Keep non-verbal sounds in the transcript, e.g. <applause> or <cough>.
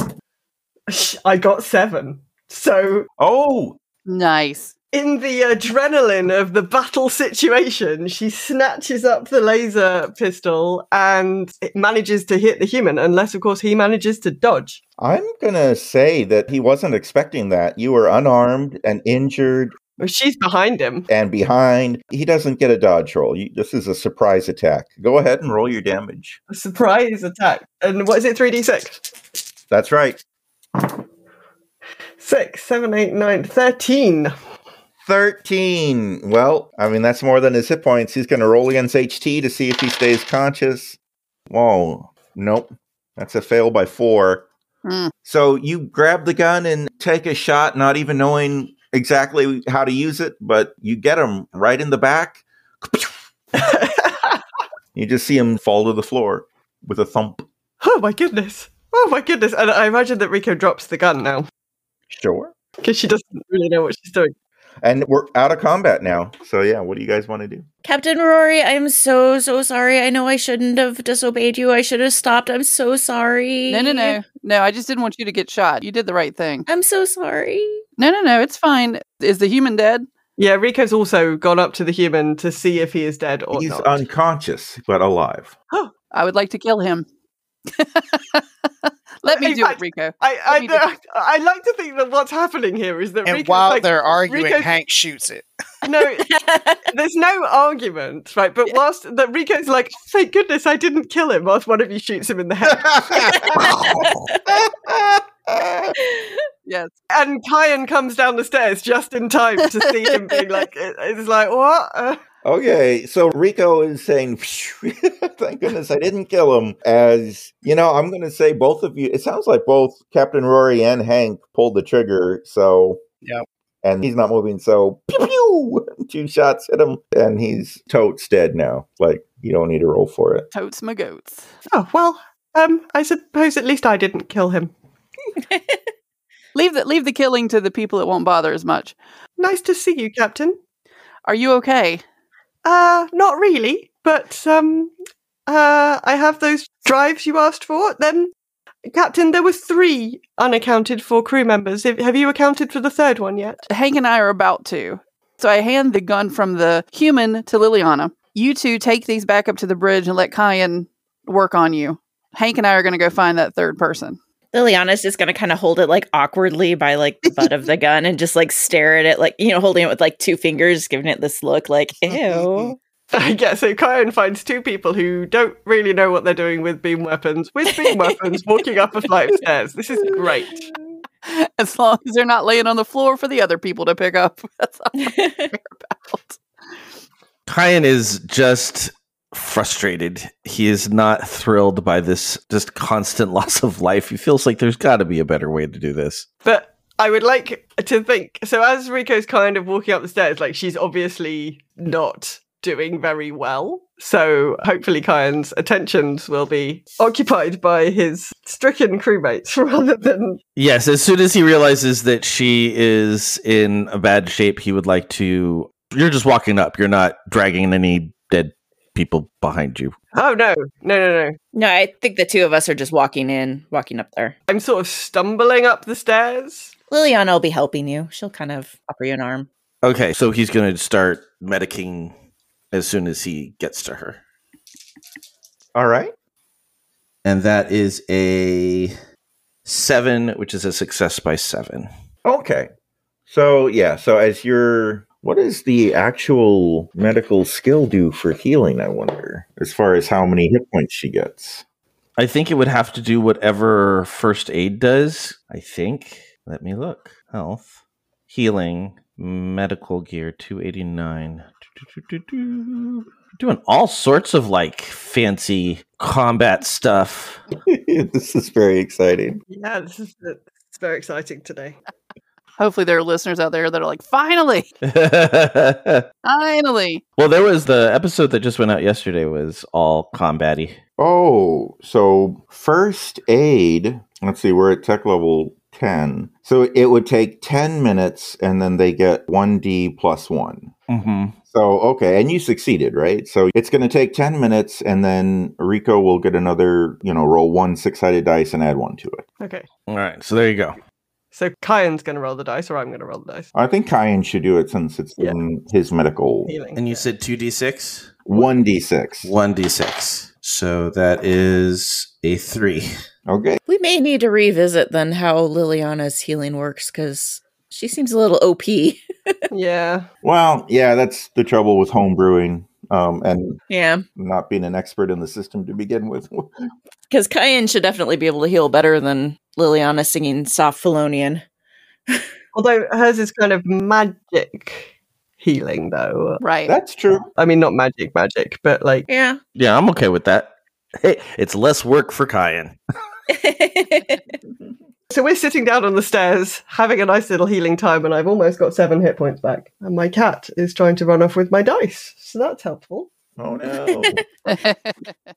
I got 7. So. Oh! Nice. In the adrenaline of the battle situation, she snatches up the laser pistol and it manages to hit the human, unless, of course, he manages to dodge. I'm gonna say that he wasn't expecting that. You were unarmed and injured Well, She's behind him. and behind. He doesn't get a dodge roll. You, this is a surprise attack. Go ahead and roll your damage. A surprise attack. And what is it, 3d6? That's right. 6, 7, 8, 9, 13. 13. Well, I mean, that's more than his hit points. He's going to roll against HT to see if he stays conscious. Whoa. Nope. That's a fail by four. Hmm. So you grab the gun and take a shot, not even knowing exactly how to use it, but you get him right in the back. you just see him fall to the floor with a thump. Oh my goodness. Oh my goodness. And I imagine that Rico drops the gun now Sure. because she doesn't really know what she's doing. And we're out of combat now. So, yeah, what do you guys want to do? Captain Rory, I'm so, so sorry. I know I shouldn't have disobeyed you. I should have stopped. I'm so sorry. No, no, no. No, I just didn't want you to get shot. You did the right thing. I'm so sorry. No, no, no. It's fine. Is the human dead? Yeah, Rico's also gone up to the human to see if he is dead or He's not. unconscious, but alive. I would like to kill him. <laughs> Let me In do it, fact, Rico. I, I, Let me do I, I like to think that what's happening here is that And Rico's while like, they're arguing, Rico's- Hank shoots it. no, there's no argument, right? But whilst that Rico's like, "Oh, thank goodness I didn't kill him, whilst one of you shoots him in the head. <laughs> Yes. and Kyan comes down the stairs just in time to see him being like, it- it's like, what? Uh, Okay, so Rico is saying, <laughs> "Thank goodness I didn't kill him." As you know, I'm going to say both of you. It sounds like both Captain Rory and Hank pulled the trigger. So Yep. and he's not moving. So pew pew, <laughs> two shots hit him, and he's totes dead now. Like you don't need to roll for it. Totes my goats. oh, well, um, I suppose at least I didn't kill him. Leave the leave the killing to the people that won't bother as much. Nice to see you, Captain. Are you okay? Uh, not really, but um, uh, I have those drives you asked for. Then, Captain, there were three unaccounted for crew members. Have have you accounted for the third one yet? <laughs> Hank and I are about to. So I hand the gun from the human to Liliana. You two take these back up to the bridge and let Kyan work on you. Hank and I are going to go find that third person. <laughs> Liliana's just gonna kind of hold it like awkwardly by like the butt <laughs> of the gun and just like stare at it, like you know, holding it with like two fingers, giving it this look <laughs> like ew. I guess so. Kyan finds two people who don't really know what they're doing with beam weapons, with beam weapons, walking up a flight of stairs. This is great. As long as they're not laying on the floor for the other people to pick up. <laughs> That's all I care Mm-hmm. about. Kyan is just frustrated. He is not thrilled by this just constant <laughs> loss of life. He feels like there's got to be a better way to do this. But I would like to think so as Rico's kind of walking up the stairs, like she's obviously not doing very well. So hopefully Kyan's attentions will be occupied by his stricken crewmates <laughs> rather than Yes, as soon as he realizes that she is in a bad shape, he would like to. You're just walking up. You're not dragging any dead people behind you. Oh no, no, no, no. <laughs> No, I think the two of us are just walking in, walking up there. I'm sort of stumbling up the stairs. Liliana will be helping you. She'll kind of offer you an arm. Okay, so he's going to start medicing as soon as he gets to her. All right. And that is a seven, which is a success by seven. Okay. So, yeah. So, as you're. What does the actual medical skill do for healing, I wonder, as far as how many hit points she gets? I think it would have to do whatever first aid does. I think. Let me look. Health, healing, medical gear, 289. Do-do-do-do-do. Doing all sorts of like fancy combat stuff. <laughs> <laughs> this is very exciting. Yeah, this is it's very exciting today. Hopefully, there are listeners out there that are like, finally, well, finally. there was the episode that just went out yesterday was all combatty. Oh, so first aid. Let's see, we're at tech level 10. So it would take 10 minutes and then they get 1D plus 1. Mm-hmm. So, okay. And you succeeded, right? So it's going to take 10 minutes and then Rico will get another, you know, roll one six sided dice and add one to it. <laughs> Okay, All right, so there you go. so Kyan's going to roll the dice, or I'm going to roll the dice. I think Kyan should do it since it's in his medical Healing. And you said 2d6? 1D6. 1d6. So that is a 3. Okay. We may need to revisit then how Liliana's healing works because she seems a little OP. <laughs> yeah. Well, yeah, that's the trouble with home brewing um, and Yeah. not being an expert in the system to begin with. <laughs> Because Kyan should definitely be able to heal better than Liliana singing soft Felonian. Although hers is kind of magic healing, though. Right. That's true. I mean, not magic, magic, but like Yeah. Yeah, I'm okay with that. Hey, it's less work for Kyan. So we're sitting down on the stairs, having a nice little healing time, and I've almost got seven hit points back. And my cat is trying to run off with my dice, so that's helpful. Oh, no. <laughs>